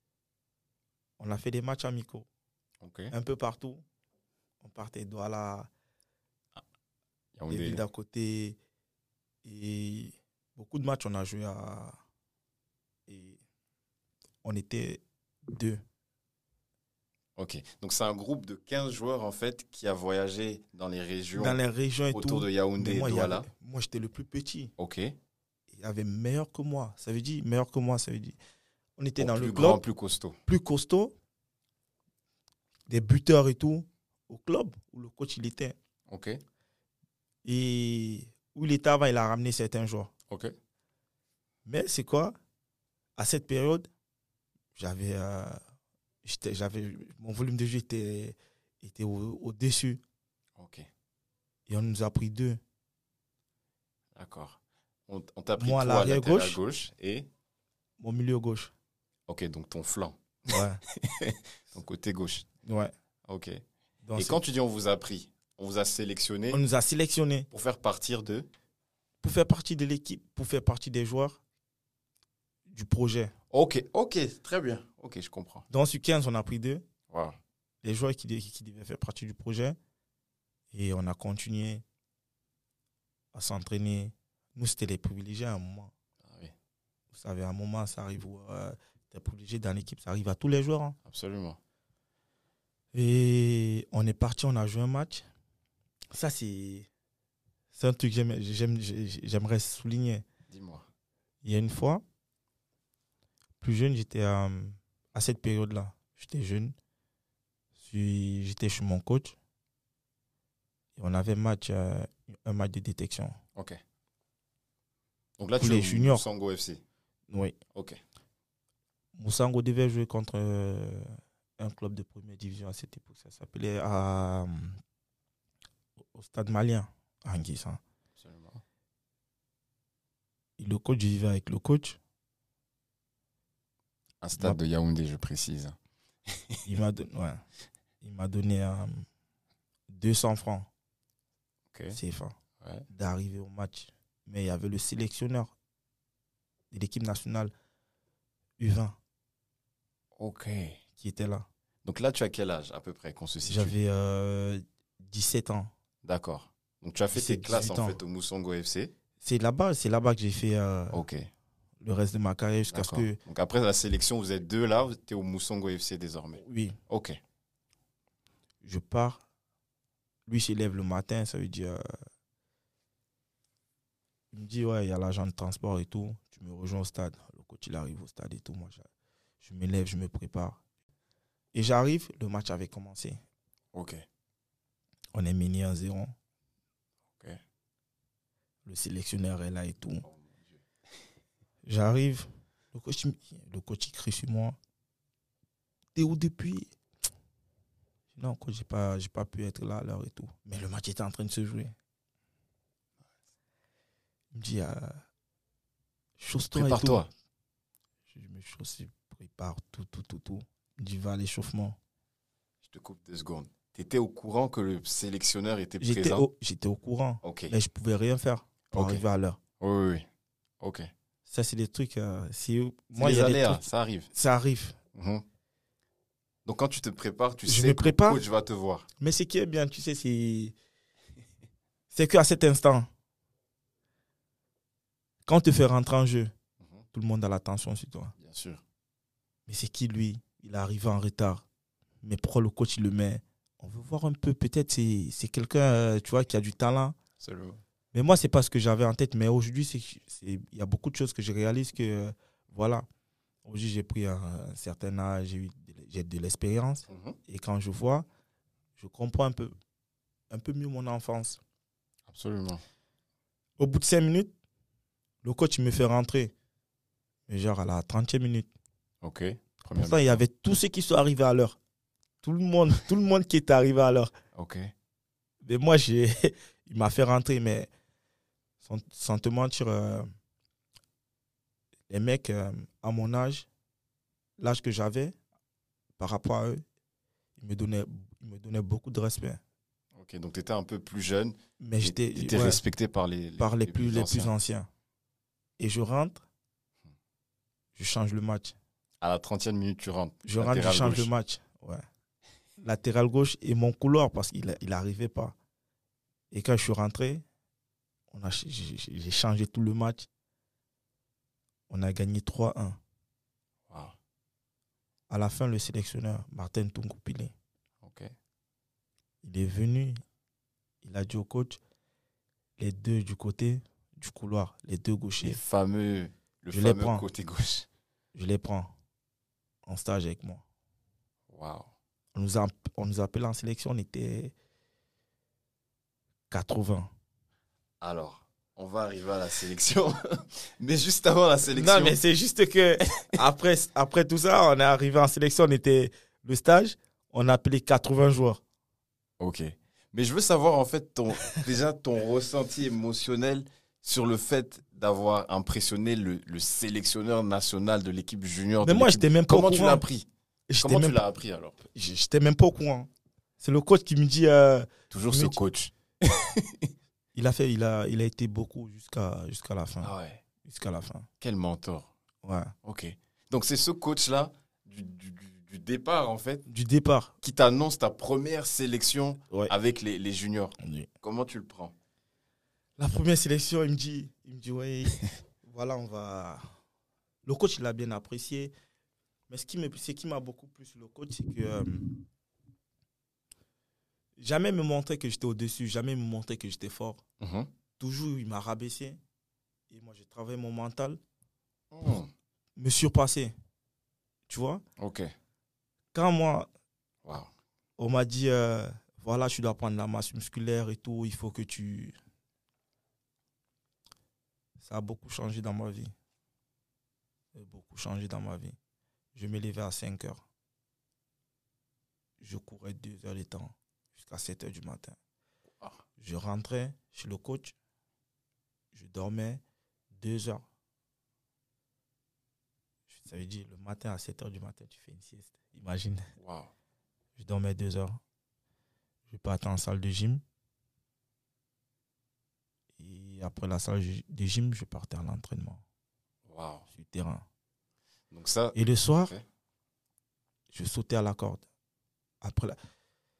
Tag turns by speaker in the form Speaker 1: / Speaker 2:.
Speaker 1: on a fait des matchs amicaux
Speaker 2: Ok.
Speaker 1: un peu partout. On partait Douala, les
Speaker 2: Yaoundé.
Speaker 1: villes d'à côté. Et beaucoup de matchs, on a joué à. Et on était deux.
Speaker 2: Ok. Donc c'est un groupe de 15 joueurs en fait qui a voyagé dans les régions
Speaker 1: Dans les régions et
Speaker 2: autour
Speaker 1: tout.
Speaker 2: de
Speaker 1: Mais
Speaker 2: Yaoundé et
Speaker 1: moi, il y
Speaker 2: Douala.
Speaker 1: avait- moi, j'étais le plus petit.
Speaker 2: Ok.
Speaker 1: il avait meilleur que moi. Ça veut dire meilleur que moi, ça veut dire. On était
Speaker 2: Bon,
Speaker 1: dans
Speaker 2: plus
Speaker 1: le
Speaker 2: grand,
Speaker 1: club
Speaker 2: plus costaud.
Speaker 1: plus costaud. des buteurs et tout au club où le coach il était.
Speaker 2: Ok.
Speaker 1: Et où il était avant, il a ramené certains joueurs.
Speaker 2: Ok.
Speaker 1: Mais c'est quoi À cette période, j'avais. euh, j'étais- j'avais mon volume de jeu était, était au- au-dessus.
Speaker 2: Ok.
Speaker 1: et on nous a pris deux.
Speaker 2: D'accord. On, t- on t'a pris
Speaker 1: Moi, à
Speaker 2: toi à
Speaker 1: l'arrière
Speaker 2: latéral gauche.
Speaker 1: gauche.
Speaker 2: et.
Speaker 1: Mon milieu gauche.
Speaker 2: Ok, donc ton flanc,
Speaker 1: Ouais.
Speaker 2: ton côté gauche.
Speaker 1: ouais.
Speaker 2: Ok.
Speaker 1: Donc,
Speaker 2: et quand tu dis on vous a pris, on vous a sélectionné
Speaker 1: on nous a sélectionnés
Speaker 2: pour faire partir de.
Speaker 1: pour faire partie de l'équipe, pour faire partie des joueurs du projet.
Speaker 2: Ok, ok, très bien. Ok, je comprends.
Speaker 1: Dans ce 15, on a pris deux.
Speaker 2: Waouh.
Speaker 1: les joueurs qui, dé- qui devaient faire partie du projet. Et on a continué à s'entraîner. Nous, c'était les privilégiés à un moment.
Speaker 2: Ah oui.
Speaker 1: Vous savez, à un moment, ça arrive où tu es privilégié dans l'équipe, ça arrive à tous les joueurs. hein.
Speaker 2: Absolument.
Speaker 1: Et on est parti, on a joué un match. Ça, c'est c'est un truc que j'aime- j'aime- j'aimerais souligner.
Speaker 2: Dis-moi.
Speaker 1: Il y a une fois, plus jeune, j'étais euh, à cette période-là. J'étais jeune. Puis J'étais chez mon coach. Et on avait match, euh, un match de détection.
Speaker 2: Ok. Donc là,
Speaker 1: Pour
Speaker 2: tu es
Speaker 1: les juniors.
Speaker 2: Sango FC.
Speaker 1: Oui.
Speaker 2: Ok.
Speaker 1: Moussango devait jouer contre euh, un club de première division à cette époque. Ça s'appelait euh, au stade malien, à Anguissa.
Speaker 2: Absolument.
Speaker 1: Et le coach, je vivais avec le coach.
Speaker 2: Un stade de Yaoundé, je précise.
Speaker 1: Il m'a don- ouais. Il m'a donné euh, 200 francs.
Speaker 2: Ok.
Speaker 1: CFA
Speaker 2: Ouais.
Speaker 1: d'arriver au match. Mais il y avait le sélectionneur de l'équipe nationale U20
Speaker 2: Ok.
Speaker 1: qui était là.
Speaker 2: Donc là, tu as quel âge à peu près qu'on se situe
Speaker 1: J'avais euh, 17 ans.
Speaker 2: D'accord. Donc tu as fait tes
Speaker 1: C'est
Speaker 2: classes
Speaker 1: 18
Speaker 2: en
Speaker 1: ans.
Speaker 2: fait au Moussango FC.
Speaker 1: C'est là-bas, c'est là-bas que j'ai fait euh,
Speaker 2: Ok.
Speaker 1: le reste de ma carrière jusqu'à ce
Speaker 2: D'accord.
Speaker 1: que
Speaker 2: Donc après la sélection, vous êtes deux là, vous êtes au Moussango FC désormais.
Speaker 1: oui,
Speaker 2: Ok.
Speaker 1: je pars. Lui s'élève le matin, ça veut dire euh, il me dit ouais, il y a l'agent de transport et tout, tu me rejoins au stade. Le coach il arrive au stade et tout, moi je, je me lève, je me prépare. Et j'arrive, le match avait commencé.
Speaker 2: Ok.
Speaker 1: On est mené à 0.
Speaker 2: Ok.
Speaker 1: Le sélectionneur est là et tout.
Speaker 2: Oh mon Dieu.
Speaker 1: J'arrive. Le coach, il me- le coach il crie sur moi. T'es où depuis Non, coach, j'ai pas, j'ai pas pu être là à l'heure et tout. Mais le match était en train de se jouer. Il me dit, euh, chausse-toi et tout.
Speaker 2: Prépare-toi.
Speaker 1: Je me chausse, je prépare tout, tout, tout, tout. Il me dit, va à l'échauffement.
Speaker 2: Je te coupe deux secondes. Tu étais au courant que le sélectionneur était
Speaker 1: J'étais
Speaker 2: présent
Speaker 1: au, j'étais au courant,
Speaker 2: Ok.
Speaker 1: mais je pouvais rien faire pour
Speaker 2: Ok.
Speaker 1: arriver à l'heure.
Speaker 2: Oui, oui, oui. Ok.
Speaker 1: Ça, c'est des trucs. euh, c'est-
Speaker 2: Moi,
Speaker 1: moi, il
Speaker 2: les
Speaker 1: y a des
Speaker 2: aléas,
Speaker 1: trucs-
Speaker 2: ça arrive.
Speaker 1: ça arrive.
Speaker 2: Mhm. Donc quand tu te prépares, tu
Speaker 1: je
Speaker 2: sais
Speaker 1: me
Speaker 2: que
Speaker 1: prépare.
Speaker 2: le coach va te voir.
Speaker 1: Mais ce qui est bien, tu sais, c'est. C'est qu'à cet instant, quand on te fait rentrer en jeu,
Speaker 2: Mhm.
Speaker 1: tout le monde a l'attention sur toi.
Speaker 2: Bien sûr.
Speaker 1: Mais c'est qui, lui Il est arrivé en retard. Mais pourquoi le coach, il le met On veut voir un peu. Peut-être c'est c'est quelqu'un, euh, tu vois, qui a du talent.
Speaker 2: Absolument.
Speaker 1: Mais moi, c'est pas ce que j'avais en tête. Mais aujourd'hui, c'est que c'est- il y a beaucoup de choses que je réalise que, euh, voilà, aujourd'hui, j'ai pris un, un certain âge, j'ai eu de- j'ai de l'expérience.
Speaker 2: Mhm.
Speaker 1: Et quand je vois, je comprends un peu, un peu mieux mon enfance.
Speaker 2: Absolument.
Speaker 1: Au bout de cinq minutes, le coach il me fait rentrer. Mais genre à la 30e minute.
Speaker 2: Ok. Première
Speaker 1: Pourtant, il y avait tous ceux qui sont arrivés à l'heure. Tout le monde, tout le monde qui est arrivé à l'heure.
Speaker 2: Ok.
Speaker 1: Mais moi, j'ai, il m'a fait rentrer, mais sans, sans te mentir, euh, les mecs, euh, à mon âge, l'âge que j'avais, par rapport à eux, ils me donnaient, ils me donnaient beaucoup de respect.
Speaker 2: Ok. Donc tu étais un peu plus jeune.
Speaker 1: Mais j'étais,
Speaker 2: Tu étais
Speaker 1: ouais.
Speaker 2: respecté par les, les-
Speaker 1: par les, plus, les plus
Speaker 2: anciens.
Speaker 1: anciens. Et je rentre, je change le match.
Speaker 2: À la 30e minute, tu rentres.
Speaker 1: Je rentre, je
Speaker 2: Latéral
Speaker 1: change
Speaker 2: gauche.
Speaker 1: le match. Ouais. Latéral gauche et mon couloir parce qu'il n'arrivait pas. Et quand je suis rentré, on a ch- j'ai j'ai- j'ai changé tout le match. On a gagné 3-1.
Speaker 2: Wow.
Speaker 1: À la fin, le sélectionneur, Martin Tungoupili,
Speaker 2: Ok.
Speaker 1: il est venu. Il a dit au coach, les deux du côté du couloir, les deux
Speaker 2: Les
Speaker 1: gauchers,
Speaker 2: fameux, le
Speaker 1: Je les
Speaker 2: fameux
Speaker 1: prends.
Speaker 2: côté gauche.
Speaker 1: je les prends en stage avec moi.
Speaker 2: Waouh.
Speaker 1: On nous, a, on nous a appelé en sélection, on était 80.
Speaker 2: Alors, on va arriver à la sélection. mais juste avant la sélection.
Speaker 1: Non, mais c'est juste que après, après tout ça, on est arrivé en sélection, on était le stage, on a appelé 80 joueurs.
Speaker 2: Ok. Mais je veux savoir, en fait, ton, déjà ton ressenti émotionnel sur le fait d'avoir impressionné le, le sélectionneur national de l'équipe junior. de
Speaker 1: Mais moi,
Speaker 2: l'équipe-
Speaker 1: j'étais même pas au
Speaker 2: Comment tu
Speaker 1: courant.
Speaker 2: l'as appris
Speaker 1: J'étais
Speaker 2: Comment tu
Speaker 1: même,
Speaker 2: l'as appris alors
Speaker 1: j'étais même pas au courant. C'est le coach qui me dit euh,
Speaker 2: Toujours
Speaker 1: Mais
Speaker 2: ce
Speaker 1: tu-
Speaker 2: coach.
Speaker 1: il a fait il a il a été beaucoup jusqu'à jusqu'à la fin,
Speaker 2: Ah ouais.
Speaker 1: jusqu'à la fin.
Speaker 2: Quel mentor.
Speaker 1: Ouais.
Speaker 2: Ok. Donc c'est ce coach-là, du, du- du- du départ en fait,
Speaker 1: Du départ.
Speaker 2: qui t'annonce ta première sélection
Speaker 1: Ouais.
Speaker 2: avec les, les juniors. Comment tu le prends
Speaker 1: La première sélection, il me dit il me dit ouais, voilà, on va le coach il a bien apprécié. Mais ce qui me ce qui m'a beaucoup plu sur le coach, c'est que euh, jamais il me montrait que j'étais au-dessus, jamais il me montrait que j'étais fort.
Speaker 2: Mhm.
Speaker 1: Toujours il m'a rabaissé et moi j'ai travaillé mon mental,
Speaker 2: Hmm.
Speaker 1: me surpasser. Tu vois
Speaker 2: Ok.
Speaker 1: Quand moi
Speaker 2: Waouh.
Speaker 1: on m'a dit euh, voilà tu dois prendre la masse musculaire et tout il faut que tu ça a beaucoup changé dans ma vie Ça a beaucoup changé dans ma vie je me levais à 5 heures je courais 2 heures de temps jusqu'à 7 heures du matin
Speaker 2: Ah.
Speaker 1: je rentrais chez le coach je dormais 2 heures ça veut dire le matin à 7 heures du matin tu fais une sieste imagine
Speaker 2: Waouh.
Speaker 1: je dormais deux heures. Je partais en salle de gym. Et après la salle gi- de gym, je partais à l'entraînement,
Speaker 2: Waouh.
Speaker 1: sur le terrain.
Speaker 2: Donc ça,
Speaker 1: Et le soir,
Speaker 2: Ok.
Speaker 1: je sautais à la corde. Après la...